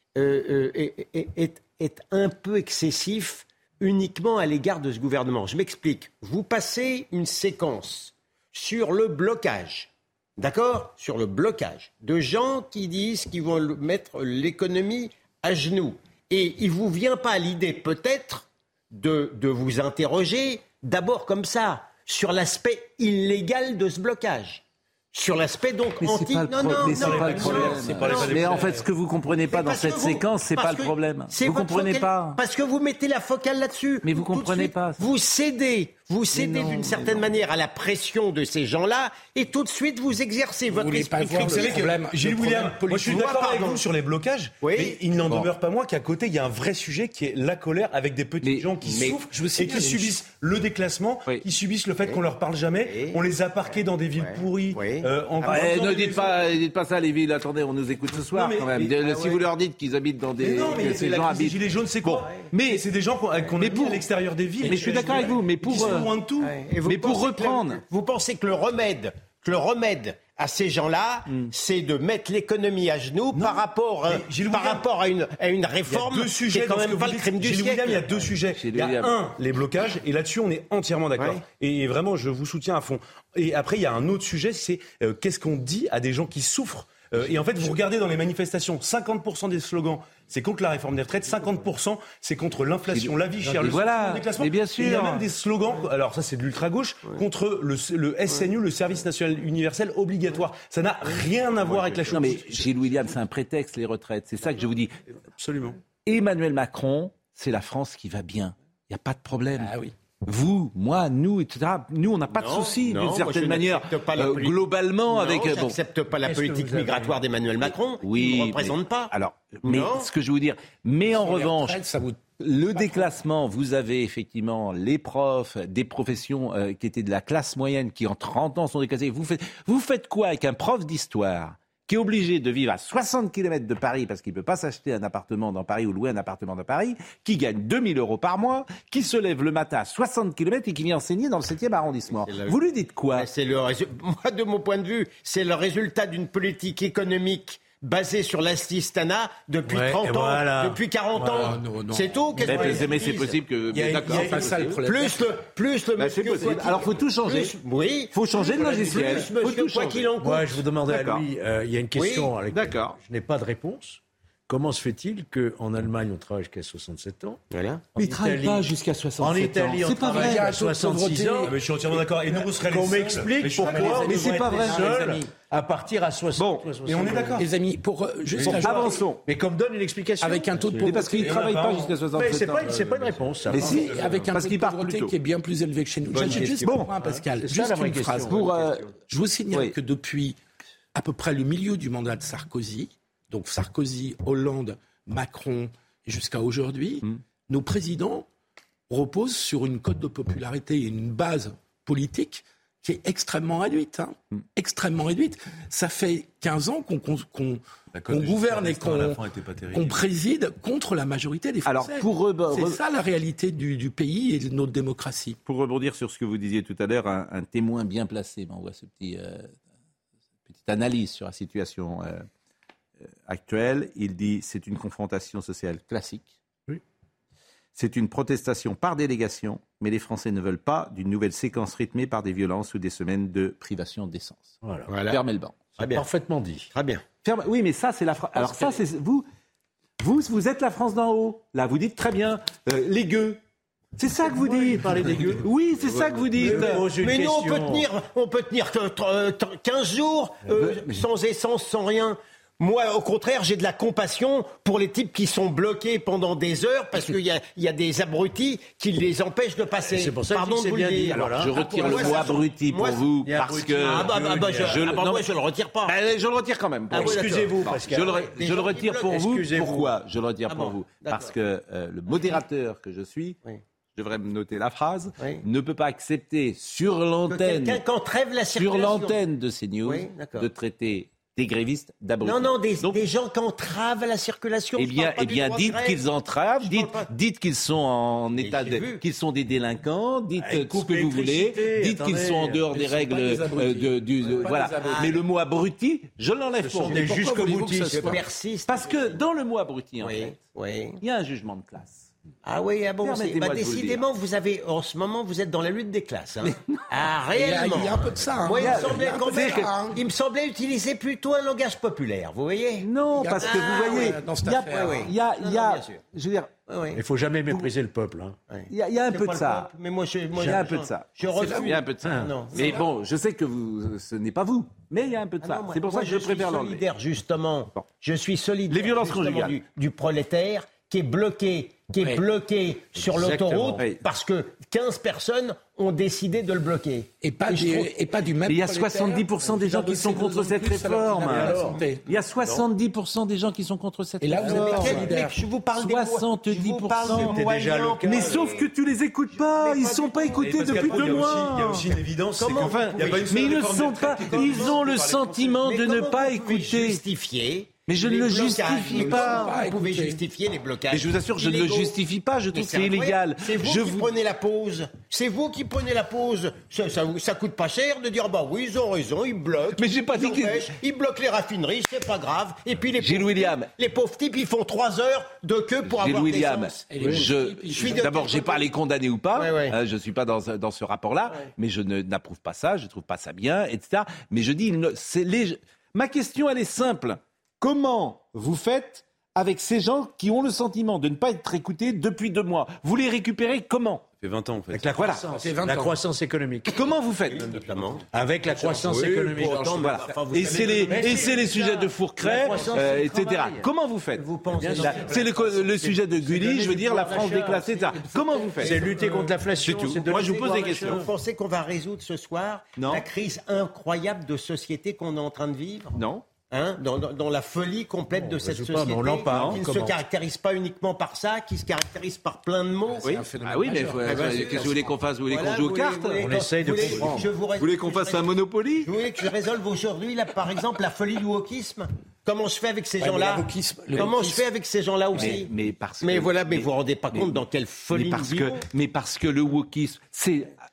euh, euh, est, est- est- est un peu excessif uniquement à l'égard de ce gouvernement. Je m'explique. Vous passez une séquence sur le blocage, d'accord Sur le blocage de gens qui disent qu'ils vont le- mettre l'économie à genoux. Et il vous vient pas l'idée peut-être de, de vous interroger d'abord comme ça sur l'aspect illégal de ce blocage. Sur l'aspect donc Mais anti... c'est pas le, pro- mais c'est pas le problème. mais en fait, ce que vous comprenez pas dans parce cette que vous- séquence, c'est parce pas le que problème. c'est Vous votre comprenez focale- pas. Parce que vous mettez la focale là-dessus. Mais vous comprenez pas. Vous cédez, vous cédez d'une certaine manière à la pression de ces gens-là, et tout de suite vous exercez votre voulez pas esprit. voir Vous savez critique. que Gilles William, moi, je suis d'accord avec vous sur les blocages, mais il n'en demeure pas moins qu'à côté, il y a un vrai sujet qui est la colère avec des petits gens qui mais- souffrent je vous et signale qui une subissent le déclassement, qui subissent le fait qu'on leur parle jamais. on les a parqués dans des villes pourries. euh, en Ah, eh, plantant ne des dites pas, dites pas ça, les villes. Attendez, on nous écoute ce soir mais- quand même. mais- De- ah si ouais. vous leur dites qu'ils habitent dans des, Mais non, mais que ces la gens crise des habitent. gilets jaunes, c'est quoi mais c'est des gens qu'on qu'on a mais mis pour- à l'extérieur des villes. Mais je suis d'accord avec vous, mais Qui pour sont euh, loin de tout. Et vous mais pour pensez que le- reprendre, vous pensez que le remède que le remède à ces gens-là, Hmm. c'est de mettre l'économie à genoux par rapport, euh, par rapport à, une, à une réforme Il y a deux qui sujets est quand dans ce même que pas vous le dites. crime du Gilles siècle. William, il y a deux sujets. Il y a un, les blocages, et là-dessus, on est entièrement d'accord. Ouais. Et vraiment, je vous soutiens à fond. Et après, il y a un autre sujet, c'est euh, qu'est-ce qu'on dit à des gens qui souffrent Euh, et en fait, vous regardez dans les manifestations, 50% des slogans, c'est contre la réforme des retraites, 50%, c'est contre l'inflation, la vie Donc, chère, le voilà. soutien des classements. Mais bien Et Il y a sûr. même des slogans, alors ça c'est de l'ultra-gauche, contre le, le SNU, le service national universel obligatoire. Ça n'a rien à voir avec la chose. Non, mais Gilles William, c'est un prétexte, les retraites. C'est ça que je vous dis. Absolument. Emmanuel Macron, c'est la France qui va bien. Il n'y a pas de problème. Ah Vous, moi, nous, etc. Nous, on n'a pas Non, de souci, non, d'une moi, certaine je manière. n'accepte pas la Euh, poli- globalement, Non, avec. euh, bon. j'accepte pas la Est-ce que politique vous avez- migratoire d'Emmanuel Macron. Oui, Il ne mais- représente pas. Alors, mais Non. ce que je veux dire, mais en Sur les revanche, retraites, le déclassement, vous avez effectivement les profs des professions euh, qui étaient de la classe moyenne qui en 30 ans sont déclassés. Vous faites, vous faites quoi avec un prof d'histoire qui est obligé de vivre à 60 km de Paris parce qu'il ne peut pas s'acheter un appartement dans Paris ou louer un appartement dans Paris, qui gagne 2000 euros par mois, qui se lève le matin à 60 km et qui vient enseigner dans le 7e arrondissement Vous lui dites quoi C'est le résu- Moi, de mon point de vue, c'est le résultat d'une politique économique basée sur l'assistanat depuis Ouais, 30 ans, et voilà. depuis 40 Voilà, ans. non, non. C'est tout. qu'est-ce Mais- que mais- mais vous c'est dites possible que- Il y a- mais il y a- il d'accord, y a c'est pas ça, le possible. problème. Plus le plus le Bah, c'est monsieur possible. quoi qu'il- Alors, faut tout changer. Plus- oui. Faut changer de Plus logiciel. monsieur Faut tout quoi changer. qu'il en coûte. Moi, je vous demandais à D'accord. lui, euh, il y a une question Oui, à laquelle d'accord. je n'ai pas de réponse. Comment se fait-il qu'en Allemagne, on travaille jusqu'à 67 ans Voilà. En Mais ils travaillent Italie- pas jusqu'à 67 En Italie, ans. on C'est pas travaille vrai. jusqu'à 66 ans. Ah, mais je suis entièrement d'accord. Et nous, vous serez les Qu'on seuls. m'explique Mais je suis pourquoi d'accord. nous Mais c'est aurons pas été vrai. seuls Les amis. à partir à 60 bon, Et on est d'accord. Les amis, pour euh, juste Mais- ajouter- Avançons. Mais comme donne une explication. Avec un taux de pauvreté. Il y en a un. Mais c'est pas, c'est pas une réponse. ça. Mais si, avec un Parce taux de qu'il part pauvreté plus tôt. qui est bien plus élevé que chez nous. Bonne J'ajoute juste question. un point, Pascal. C'est ça, juste la vraie une question. phrase. Pour, euh, Je vous signale oui. que depuis à peu près le milieu du mandat de Sarkozy, donc Sarkozy, Hollande, Macron, jusqu'à aujourd'hui, Hmm. nos présidents reposent sur une cote de popularité et une base politique qui est extrêmement réduite. hein. Hmm. Extrêmement réduite. Ça fait 15 ans qu'on qu'on- qu'on- cote qu'on de gouverne et Giscard d'Estaing à qu'on la fin était pas terrible. qu'on préside contre la majorité des Français. Alors, pour bah, C'est re- ça la réalité du, du pays et de notre démocratie. Pour rebondir sur ce que vous disiez tout à l'heure, un, un témoin bien placé m'envoie ce petit, euh, petite analyse sur la situation euh, euh, actuelle. Il dit c'est une confrontation sociale classique. Oui. C'est une protestation par délégation, mais les Français ne veulent pas d'une nouvelle séquence rythmée par des violences ou des semaines de privation d'essence. Voilà. Fermez le banc. C'est parfaitement dit. Très bien. Ferme- Oui, mais ça, c'est la France. Alors, ça, c'est. Vous, vous, vous êtes la France d'en haut. Là, vous dites très bien, euh, les gueux. C'est ça que vous dites. des gueux. Oui, c'est ça que vous dites. Mais oh, nous, on peut tenir, on peut tenir que, euh, t- 15 jours euh, sans essence, sans rien. Moi, au contraire, j'ai de la compassion pour les types qui sont bloqués pendant des heures parce qu'il y a, il y a des abrutis qui les empêchent de passer. C'est pour ça que je Pardon de dis que c'est vous bien le dit, dire. voilà. Je retire le mot abruti pour vous parce que. Ah bah, bah, bah, je, le- ah bah, non, moi, mais- je le retire pas. Allez, je le retire quand même. Ah oui, d'accord. Excusez-vous, Bon, Pascal. Je le, re- Des je le gens qui retire pour bloquent. vous. Excusez-vous. Pourquoi Je le retire Ah pour bon, vous. d'accord. Parce que euh, le modérateur que je suis, je devrais me noter la phrase, ne peut pas accepter sur l'antenne, quelqu'un qu'entrève la sur circulation. l'antenne de CNews, Oui, d'accord. de traiter des grévistes d'abrutis. Non, non, des, des gens qui entravent la circulation. Eh Je bien, parle pas eh du bien, droit de dites grève. qu'ils entravent, dites, dites qu'ils sont en état, j'ai de- vu. qu'ils sont des délinquants, dites Ah, ils euh, tout ce coupent que vous voulez, l'électricité, dites qu'ils attendez, sont en dehors ils des sont pas règles des euh, abrutis. de- du, Ils sont pas voilà. des abrutis. Mais le mot abruti, je l'enlève Ce pour sont vous. des Pourquoi jusqu'au voulez-vous boutistes, que ce soit persiste. Parce que dans le mot abruti, en Oui, fait, oui. il y a un jugement de classe. Ah oui, ah bon, c'est- Permettez-moi bah, de vous le décidément, vous, avez, en ce moment, vous êtes dans la lutte des classes. hein. Ah, Il y a- réellement. il y a un peu de ça, hein. Moi, il, Il y a- me semblait il y a un qu'en peu de fait, ça, hein. il me semblait utiliser plutôt un langage populaire, vous voyez Non, Il y a- parce que Ah, vous voyez, ouais, dans cette il y a, affaire, ouais. il y a, Non, il y non, a- bien sûr. je veux dire, Il faut jamais mépriser le peuple. hein. il y a, il y a un C'est pas peu de le ça. peuple, mais moi, je- moi, il y a je- un peu de ça. je refuse. Ah Il y a un peu de ça. Non, c'est mais là. bon, je sais que vous, ce n'est pas vous, mais il y a un peu de ça. Ah Non, moi- C'est pour ça moi, que je préfère suis l'enlever. solidaire, justement. Je suis solidaire. Les violences conjugales. Du, du prolétaire qui est bloqué, qui est Oui. bloqué sur Exactement. l'autoroute Oui. parce que 15 personnes ont décidé de le bloquer. Et pas, je des- trouve- et pas du même. Mais il y a prolétaire 70% des qui gens va qui sont bosser deux contre ans de cette plus alors qu'il réforme. n'a pas la Alors, santé. Il y a 70% des gens qui sont contre cette Et là, vous avez réforme. été Mais solidaire. je vous parle des mois- je vous parle des 70%. moyens Mais que- sauf que tu les écoutes pas, ils sont pas Et écoutés parce depuis qu'après, il y deux a aussi- mois. Il y a aussi une évidence, c'est Comment qu'en vous fait, il y a pouvez- pas une seule Mais ils ne réforme des sont retraites pas, qui correspond ils ont le par les sentiment Mais de ne comment pas vous pouvez écouter. justifier Mais je ne Les le blocages, justifie ils pas. sont Vous pouvez Écoutez. justifier les blocages. Mais je vous assure, je ne le illégaux. justifie pas, je Mais trouve que c'est incroyable. illégal. C'est vous Je qui vous- prenez la pause. C'est vous qui prenez la pause. Ça, ça, vous- ça coûte pas cher de dire bah oui, ils ont raison, ils bloquent. Mais j'ai pas dit qu'ils ils bloquent les raffineries, c'est pas grave. Et puis les pauvres, William. les pauvres types, ils font trois heures de queue pour Gilles avoir William, des je, je- d'abord, j'ai pas à les condamner ou pas. hein, je suis pas dans, ce- dans ce rapport-là, mais je ne- n'approuve pas ça, je trouve pas ça bien, etc. Mais je dis, il ne- c'est les- ma question, elle est simple. Comment vous faites avec ces gens qui ont le sentiment de ne pas être écoutés depuis deux mois Vous les récupérez comment Ça fait 20 ans, en fait. Avec la, voilà. La croissance économique. Comment vous faites Avec la croissance Oui, économique. pour autant, mais Voilà. enfin, vous savez comment- Mais si, c'est ça. La croissance, euh, c'est le travail. Comment vous faites Bien sûr. C'est le, co- le sujet de Gulli, je veux dire, la France déclassée, etc. Comment vous faites C'est tout. Moi, je vous pose des questions. Vous pensez qu'on va résoudre ce soir la crise incroyable de société qu'on est en train de vivre Non. Hein, dans, dans- dans la folie complète de cette résout société pas, mais on hein. en parle, qui on ne se commence. caractérise pas uniquement par ça, qui se caractérise par plein de mots. Oui. un phénomène Ah oui, mais majeur. faut- Ah bah, qu'est-ce c'est- que vous voulez qu'on fasse Vous voulez Voilà, qu'on joue aux vous cartes voulez- vous On voulez- essaye de vous voulez- comprendre. je Vous voulez qu'on fasse un Monopoly Je voulais que je résolve aujourd'hui, là, par exemple, la folie du wokisme. Comment je fais avec ces gens-là Comment je fais avec ces gens-là aussi mais, mais parce Mais que- voilà, mais vous vous rendez pas compte dans quelle folie mais parce nous que, vivons. mais parce que le wokisme, c'est